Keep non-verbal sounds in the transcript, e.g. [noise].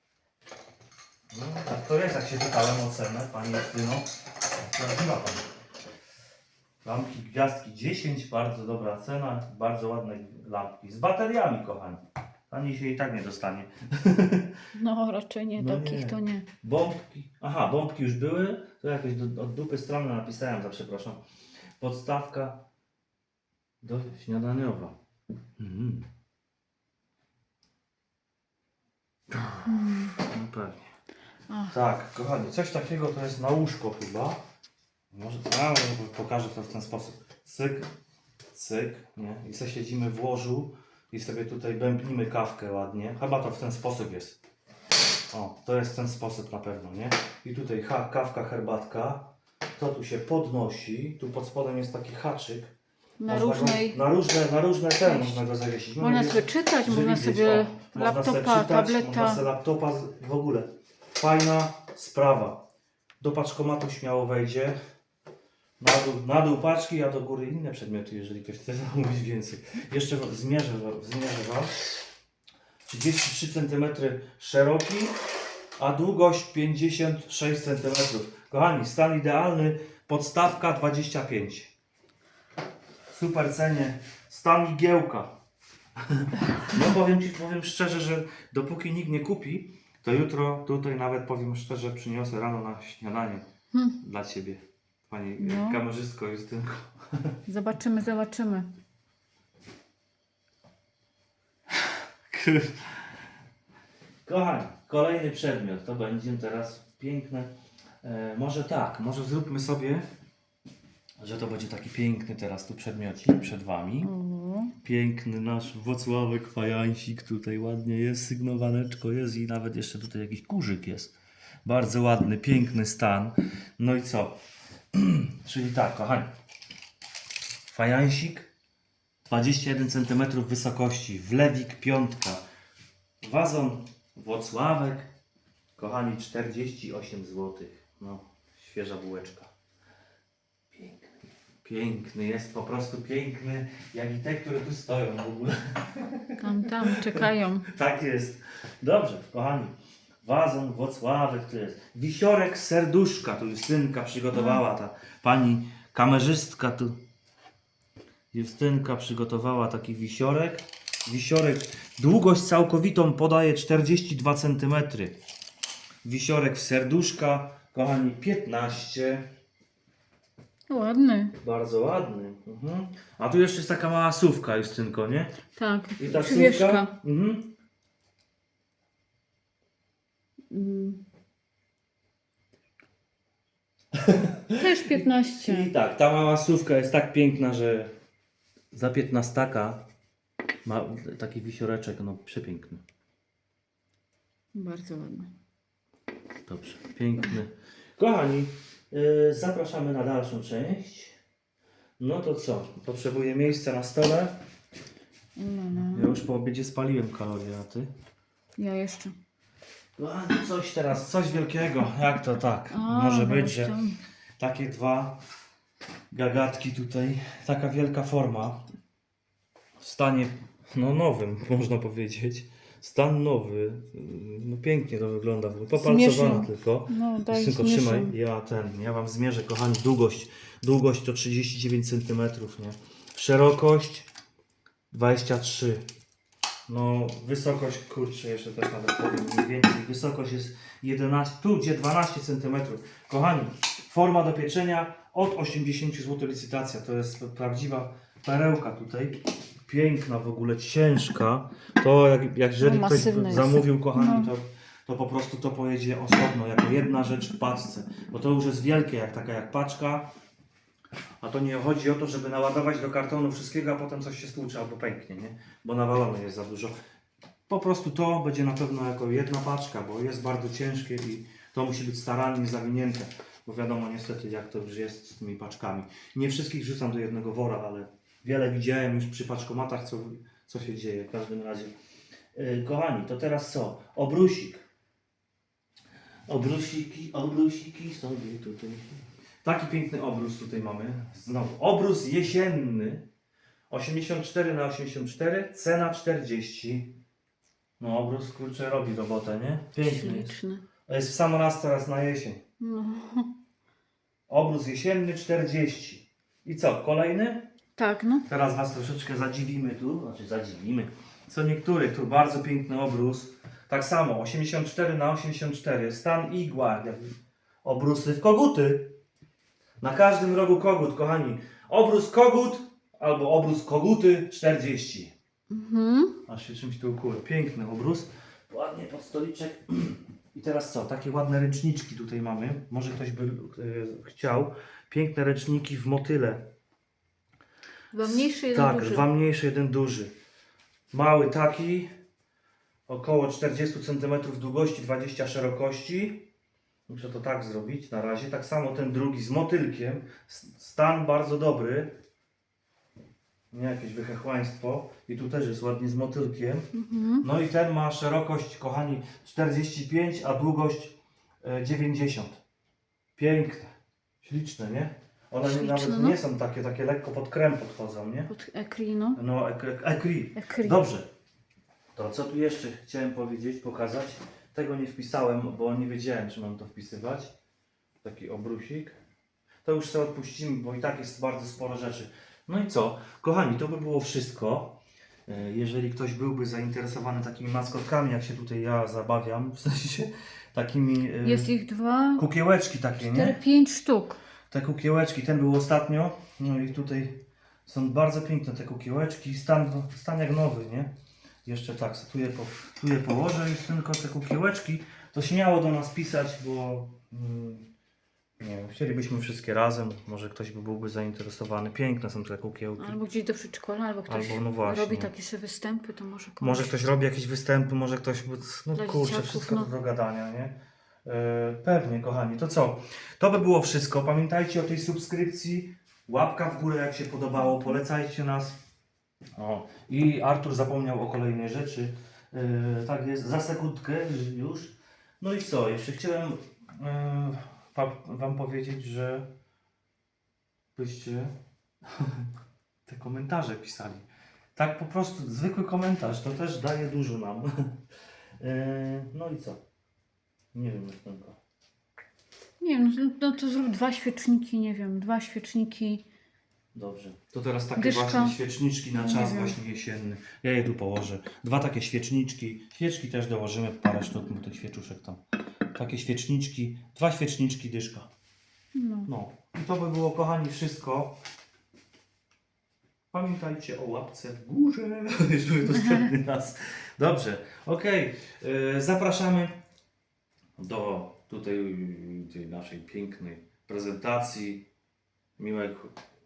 No tak to jest, jak się pytałem o cenę, Pani Justyno. Sprawdziła Pani. Lampki, gwiazdki 10, bardzo dobra cena, bardzo ładne lampki. Z bateriami, kochani. Pani się i tak nie dostanie. No raczej nie, No takich nie. to nie. Bombki. Aha, bombki już były. To jakoś do, od dupy strony napisałem, za przepraszam. Podstawka do śniadaniowa. Mhm. Mm. No pewnie. Ach. Tak, kochani, coś takiego to jest na łóżko chyba. Może a, może pokażę to w ten sposób. Cyk, cyk, nie? I sobie siedzimy w łożu i sobie tutaj bębnimy kawkę ładnie. Chyba to w ten sposób jest. O, to jest ten sposób na pewno, nie? I tutaj ha, kawka, herbatka. To tu się podnosi. Tu pod spodem jest taki haczyk. Na Można różnej. Go, na różne, na różne te można go zawiesić. Można Mamy sobie czytać, można widzieć, sobie o, można sobie laptopa, czytać, Można tableta. sobie laptopa, w ogóle. Fajna sprawa. Do paczkomatu śmiało wejdzie. Na dół, na dół paczki, a do góry inne przedmioty, jeżeli ktoś chce [laughs] zamówić więcej. Jeszcze zmierzę, wam- zmierzę Wam. 33 cm szeroki, a długość 56 cm. Kochani, stan idealny, podstawka 25. Super cenie. Stan igiełka. [laughs] No powiem Ci, powiem szczerze, że dopóki nikt nie kupi, to jutro tutaj nawet powiem szczerze przyniosę rano na śniadanie Hmm. dla Ciebie, Pani No. kamerzystko Justynko. [laughs] Zobaczymy, zobaczymy. Kochani, kolejny przedmiot, to będzie teraz piękne. E, może tak, może zróbmy sobie, że to będzie taki piękny teraz tu przedmiocik przed Wami. O, Piękny nasz Wocławek fajansik, tutaj ładnie jest, sygnowaneczko jest i nawet jeszcze tutaj jakiś kurzyk jest. Bardzo ładny, piękny stan. No i co? [clears throat] Czyli tak, kochani. Fajansik 21 cm wysokości, wlewik piątka. Wazon Wocławek, kochani 48 zł. No, świeża bułeczka. Piękny. Piękny jest, po prostu piękny, jak i te, które tu stoją w ogóle. tam, tam, czekają. [laughs] Tak jest. Dobrze, kochani. Wazon Wocławek to jest. Wisiorek serduszka, tu Justynka przygotowała, ta pani kamerzystka tu. Justynka przygotowała taki wisiorek. Wisiorek, długość całkowitą podaje 42 cm. Wisiorek w serduszka, kochani, 15 Ładny. Bardzo ładny. Mhm. A tu jeszcze jest taka mała sówka, Justynko, nie? Tak, I ta przywieszka. sówka. Mhm. Mm. Też 15. I tak, ta mała sówka jest tak piękna, że za 15 ma taki wisioreczek, no przepiękny. Bardzo ładny. Dobrze, piękny. Kochani, yy, zapraszamy na dalszą część. No to co? Potrzebuję miejsca na stole. No, no. Ja już po obiedzie spaliłem kalorie, a ty? Ja jeszcze. Kochani, coś teraz, coś wielkiego. Jak to tak? A, Może być, że takie dwa gagatki tutaj, taka wielka forma w stanie no nowym, [laughs] można powiedzieć. Stan nowy, no pięknie to wygląda, popalcowana tylko. No, daj Tylko zmieszam. trzymaj, ja ten, ja wam zmierzę, kochani, długość, długość to 39 cm, nie? Szerokość 23. No, wysokość, kurczę, jeszcze też nawet powiem mniej więcej. Wysokość jest 11, tu gdzie 12 cm. Kochani, forma do pieczenia od 80 zł licytacja. To jest prawdziwa perełka tutaj. Piękna w ogóle, ciężka. To jak, jak jeżeli No, ktoś masywne jest. zamówił, kochani, No. to, to po prostu to pojedzie osobno, jako jedna rzecz w paczce. Bo to już jest wielkie, jak taka jak paczka. A to nie chodzi o to, żeby naładować do kartonu wszystkiego, a potem coś się stłucze albo pęknie, nie? Bo nawalone jest za dużo. Po prostu to będzie na pewno jako jedna paczka, bo jest bardzo ciężkie i to musi być starannie zawinięte. Bo wiadomo niestety jak to już jest z tymi paczkami. Nie wszystkich wrzucam do jednego wora, ale wiele widziałem już przy paczkomatach, co, co się dzieje w każdym razie. Yy, kochani, to teraz co? Obrusik. Obrusiki, obrusiki sobie tutaj. Taki piękny obrus tutaj mamy. Znowu. Obrus jesienny. 84 na 84, cena 40. No obrus kurczę robi robotę, nie? Piękny jest. Śliczny. Jest w sam raz teraz na jesień. No. Obrus jesienny 40. I co, kolejny? Tak, no. Teraz Was troszeczkę zadziwimy tu, znaczy zadziwimy. Co niektórych tu bardzo piękny obrus. Tak samo 84 na 84. Stan igła. Obrusy w koguty. Na każdym rogu kogut, kochani. Obrus kogut albo obrus koguty 40. Mhm. Aż się czymś tu ukłuję. Piękny obrus. Ładnie pod stoliczek. [clears throat] I teraz co? Takie ładne ręczniczki tutaj mamy. Może ktoś by e, chciał. Piękne ręczniki w motyle. Dwa mniejszy, jeden Tak, duży. dwa mniejsze, jeden duży. Mały taki, około 40 cm długości, 20 szerokości. Muszę to tak zrobić na razie. Tak samo ten drugi z motylkiem. Stan bardzo dobry. Nie jakieś wychechłaństwo. I tu też jest ładnie z motylkiem. Mhm. No i ten ma szerokość, kochani, 45, a długość e, 90. Piękne, śliczne, nie? One Śliczne, nawet no. nie są takie, takie lekko pod krem podchodzą, nie? Pod ekri, no. No, ek, ek, ekri. Ekri. Dobrze. To co tu jeszcze chciałem powiedzieć, pokazać? Tego nie wpisałem, bo nie wiedziałem, czy mam to wpisywać. Taki obrusik. To już sobie odpuścimy, bo i tak jest bardzo sporo rzeczy. No i co? Kochani, to by było wszystko. E, Jeżeli ktoś byłby zainteresowany takimi maskotkami, jak się tutaj ja zabawiam, w sensie takimi e, Jest ich dwa, kukiełeczki takie, cztery, nie? pięć sztuk. Te kukiełeczki, ten był ostatnio, no i tutaj są bardzo piękne te kukiełeczki, stan, stan jak nowy, nie? Jeszcze tak, tu je, po, tu je położę już tylko te kukiełeczki, to śmiało do nas pisać, bo mm, nie wiem, chcielibyśmy wszystkie razem, może ktoś by byłby zainteresowany. Piękne są te kukiełki. Albo gdzieś do przedszkola, albo ktoś Albo, no właśnie. robi takie sobie występy, to może komuś. Może ktoś robi jakieś występy, może ktoś, no Dla kurczę, dzieciaków, wszystko no. do gadania, nie? E, pewnie, kochani. To co? To by było wszystko. Pamiętajcie o tej subskrypcji. Łapka w górę, jak się podobało. Polecajcie nas. O. I Artur zapomniał o kolejnej rzeczy. E, tak jest, za sekundkę już. No i co? Jeszcze chciałem pa, Wam powiedzieć, że byście [laughs] te komentarze pisali. Tak po prostu, zwykły komentarz, to też daje dużo nam. [laughs] E, no i co? Nie wiem, już tylko. Nie wiem, no to zrób dwa świeczniki, nie wiem, dwa świeczniki. Dobrze. To teraz takie Dyszka. właśnie świeczniczki na czas wiem. właśnie jesienny. Ja je tu położę. Dwa takie świeczniczki. Świeczki też dołożymy, parę sztuk mu tych świeczuszek tam. Takie świeczniczki. Dwa świeczniczki dyszka. No. No. I to by było, kochani, wszystko. Pamiętajcie o łapce w górze, [laughs] żeby dostępny [laughs] nas. Dobrze, okej. E, Zapraszamy do tutaj tej naszej pięknej prezentacji. Miłego